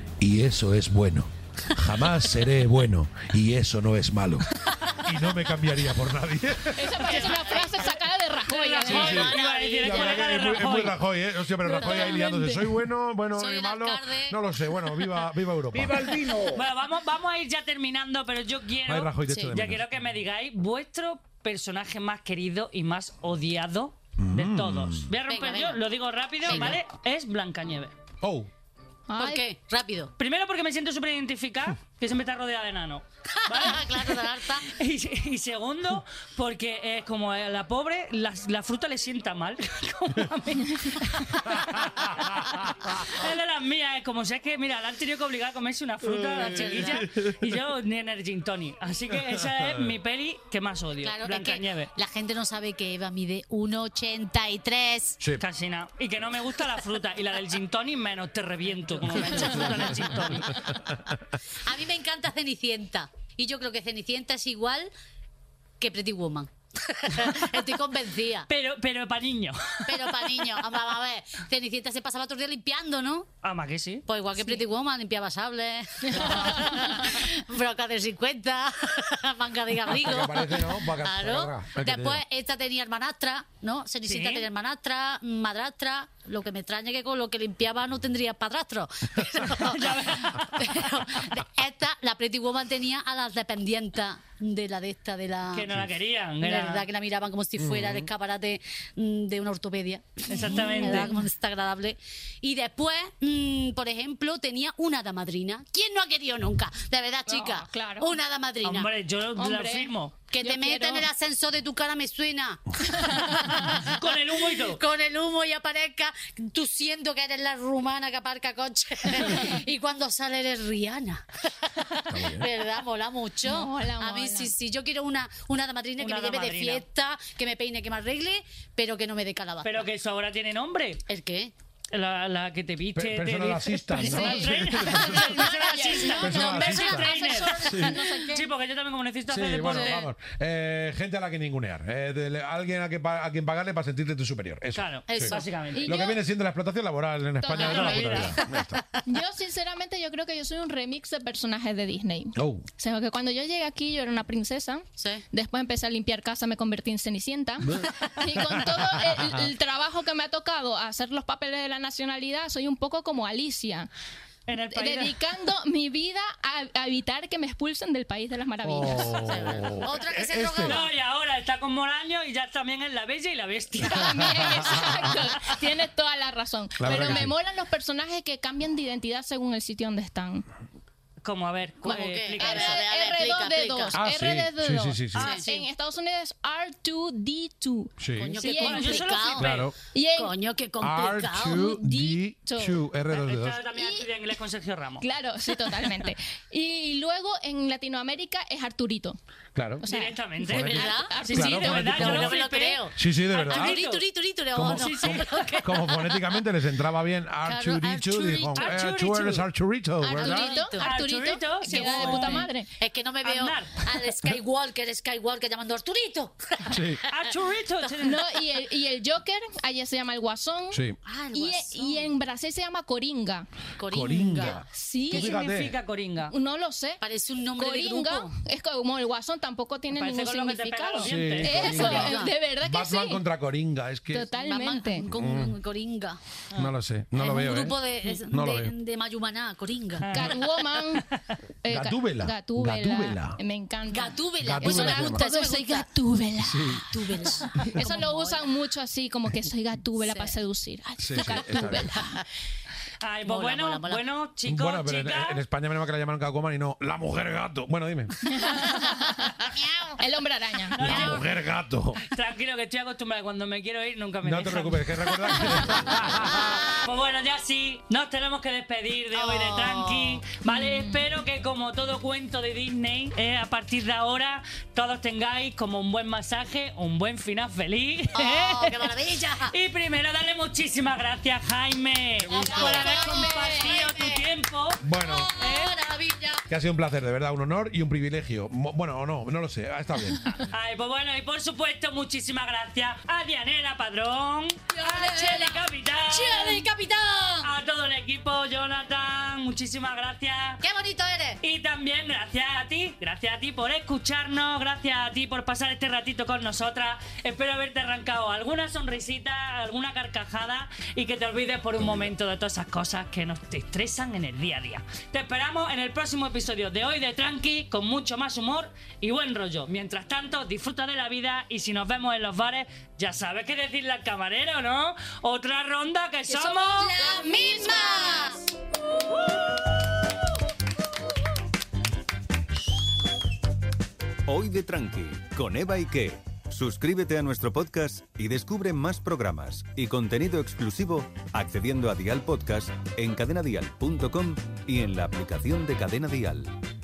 y eso es bueno. Jamás seré bueno y eso no es malo. Y no me cambiaría por nadie. Esa parece una frase sacada de Rajoy. Rajoy, además. sí. iba a decir, el La verdad colega de que es, muy, es Rajoy. muy Rajoy, ¿eh? Hostia, pero Rajoy ahí liándose. Soy bueno, bueno, Soy soy el malo. alcalde. No lo sé, bueno, viva, viva Europa. ¡Viva el vino! Bueno, vamos, vamos a ir ya terminando, pero yo Ay, quiero. Rajoy, te Sí. echo de Ya menos. quiero que me digáis vuestro personaje más querido y más odiado de Mm. todos. Voy a romper Venga, yo, venga. lo digo rápido, Venga. ¿vale? Es Blancanieves. Oh, Ay, ¿Por qué? Rápido. Primero porque me siento súper identificada, que siempre está rodeada de enano. Ah, claro, de la harta. Y, se- y segundo, porque es como a la pobre, la, la fruta le sienta mal. como a mí. es de las mías, es como si es que, mira, la han tenido que obligar a comerse una fruta a la chiquilla y yo ni Energy Tony. Así que esa es mi peli que más odio. Claro, es que Blancanieves. la gente no sabe que Eva mide 1,83. sí. Casi nada. Y que no me gusta la fruta. Y la del gin tonic menos. Te reviento como me echas fruta en el gin tonic. A mí me encanta Cenicienta. Y yo creo que Cenicienta es igual que Pretty Woman. Estoy convencida. Pero, pero para niños. Pero para niños, vamos a ver, Cenicienta se pasaba todo el día limpiando, ¿no? Ama Ah, que sí. Pues igual que Pretty Woman, limpiaba sables, broca de 50, manga de abrigo. Lo que parece, ¿no? Vaca- Claro. vaca- vaca- Después esta tenía hermanastra, ¿no? Cenicienta Sí. tenía hermanastra, madrastra. Lo que me extraña es que con lo que limpiaba no tendría padrastro. Pero, pero de- esta, la Pretty Woman tenía a las dependientas de la de esta, de la... Que no la querían. Ah. de era- verdad que la miraban como si fuera el escaparate mm, de una ortopedia. Exactamente. Era como desagradable. Y después, mm, por ejemplo, tenía una hada madrina. ¿Quién no ha querido nunca? De verdad, chica. Ah, claro. Una hada madrina. Hombre, yo lo Hombre. firmo. que yo te meta en quiero- el ascensor de tu cara me suena. Con el humo y todo. Con el humo y aparezca tú siendo que eres la rumana que aparca coche. y cuando sale eres Rihanna. ¿Verdad? Mola mucho. Mola, A mí mola. sí, sí. Yo quiero una, una hada madrina Una que me hada lleve de madrina. fiesta, que me peine, que me arregle, pero que no me dé calabaza. Pero que eso ahora tiene nombre. ¿El qué? La, la que te viste. Pe- te personal dice- assistant, ¿no? Personal Sí. trainer. Personal assistant. Personal No, personal assistant. trainer. Sí, porque yo también como necesito Sí, hacer bueno, deporte. vamos. Eh, gente a la que ningunear. Eh, de- le- alguien a, que pa- a quien pagarle para sentirte tu superior. Eso. Claro, Eso. básicamente. Y Lo que yo- viene siendo la explotación laboral en España es una puta Totalmente. vida. Ya está. Yo sinceramente yo creo que yo soy un remix de personajes de Disney. Oh. O sea, que cuando yo llegué aquí yo era una princesa. Sí. Después empecé a limpiar casa, me convertí en Cenicienta. y con todo el, el trabajo que me ha tocado hacer los papeles de la nacionalidad, soy un poco como Alicia, En el país. dedicando mi vida a, a evitar que me expulsen del país de las maravillas. Oh. Otra que se Este. drogaba. No, y ahora está con Moraño y ya también es la bella y la bestia. También, exacto. Tienes toda la razón. La verdad Pero que me sí. molan los personajes que cambian de identidad según el sitio donde están. Como a ver, ¿Cómo eh, qué? explica A ver, eso. a ver. explica, R2D2. explica. Ah, sí. R2D2. Sí, sí, sí, sí. Ah, sí. En Estados Unidos es R2D2. Sí. Coño, Sí, qué bueno, yo solo complicado. flipé. Claro. Y en- Coño, qué complicado. R2D2. Esta R2D2. también estudia inglés con Sergio Ramos. Claro, sí, totalmente. y luego en Latinoamérica es Arturito. Claro. O sea, Directamente. Joder, ¿Verdad? Sí, sí, Claro, de bueno, verdad, claro. yo No lo me lo flipé. creo. Sí, sí, de verdad. Ah, Turi, turi, turi, turi, oh, ¿Cómo? no. Sí, Ok. Como fonéticamente les entraba bien Archurito, Archurito. dijo, eh, tú eres Archurito, ¿verdad? Arturito, Arturito, Arturito, que era de sí. puta madre. Es que no me veo Aznar. al Skywalker, Skywalker llamando a Arturito. Sí, Arturito. No, y el, y el Joker, allá se llama el Guasón. sí. Ah, el Y, e, guasón. y en Brasil se llama Coringa. Coringa. Coringa. Sí, ¿Qué ¿Qué significa coringa? no lo sé. Parece un nombre de Coringa grupo. es como el Guasón tampoco tiene Parece ningún con lo que te significado. pega los dientes. Sí, Eso, Coringa. de verdad que Batman sí. contra Coringa, es que Totalmente. Batman Con Coringa. no lo sé, Mm. no Es lo un veo. ¿eh? grupo de, es No lo de, veo. de Mayumaná, Coringa. Ah. Catwoman. eh, Ga- Gatúbela. Gatúbela. Gatúbela. Me encanta. Gatúbela. Gatúbela Pues Eso me se llama. gusta, eso me soy gusta. Gatúbela. Gatúbela. Eso lo usan mucho así, como que soy Gatúbela Sí. para seducir. Ay, Sí, soy sí, está Gatúbela. bien. Ay, pues Mola, bueno, mola, mola. bueno, chicos, bueno, pero en, chicas. en España menos mal que la llaman Catwoman y no la mujer gato. Bueno, dime. El hombre araña. La mujer gato. Tranquilo, que estoy acostumbrada. Cuando me quiero ir, nunca me No te dejan. preocupes, es que recuerda que... Pues bueno, ya sí, nos tenemos que despedir de hoy de Tranqui. Vale, espero que como todo cuento de Disney, eh, a partir de ahora todos tengáis como un buen masaje, un buen final feliz. ¿eh? ¡Oh, qué maravilla! Eh. Y primero darle muchísimas gracias, Jaime, por haber compartido tu tiempo. Bueno, ¡Maravilla! que ha sido un placer, de verdad, un honor y un privilegio. Mo- Bueno, o no, no lo sé, está bien. Ay, pues bueno, y por supuesto, muchísimas gracias a Dianela Padrón, a Chele Capitán, ¡Chile, capitán! a todo el equipo, Jonathan, muchísimas gracias. ¡Qué bonito eres! Y también gracias a ti, gracias a ti por escucharnos, gracias a ti por pasar este ratito con nosotras. Espero haberte arrancado alguna sonrisita, alguna carcajada y que te olvides por un momento de todas esas cosas que nos te estresan en el día a día. Te esperamos en el próximo episodio de hoy de Tranqui con mucho más humor y buen rollo. Mientras tanto, disfruta de la vida y si nos vemos en los bares, ya sabes qué decirle al camarero, ¿no? Otra ronda que, somos... ¡Las mismas! Hoy de Tranqui, con Eva Ike. Suscríbete a nuestro podcast y descubre más programas y contenido exclusivo accediendo a Dial Podcast en cadenadial.com y en la aplicación de Cadena Dial.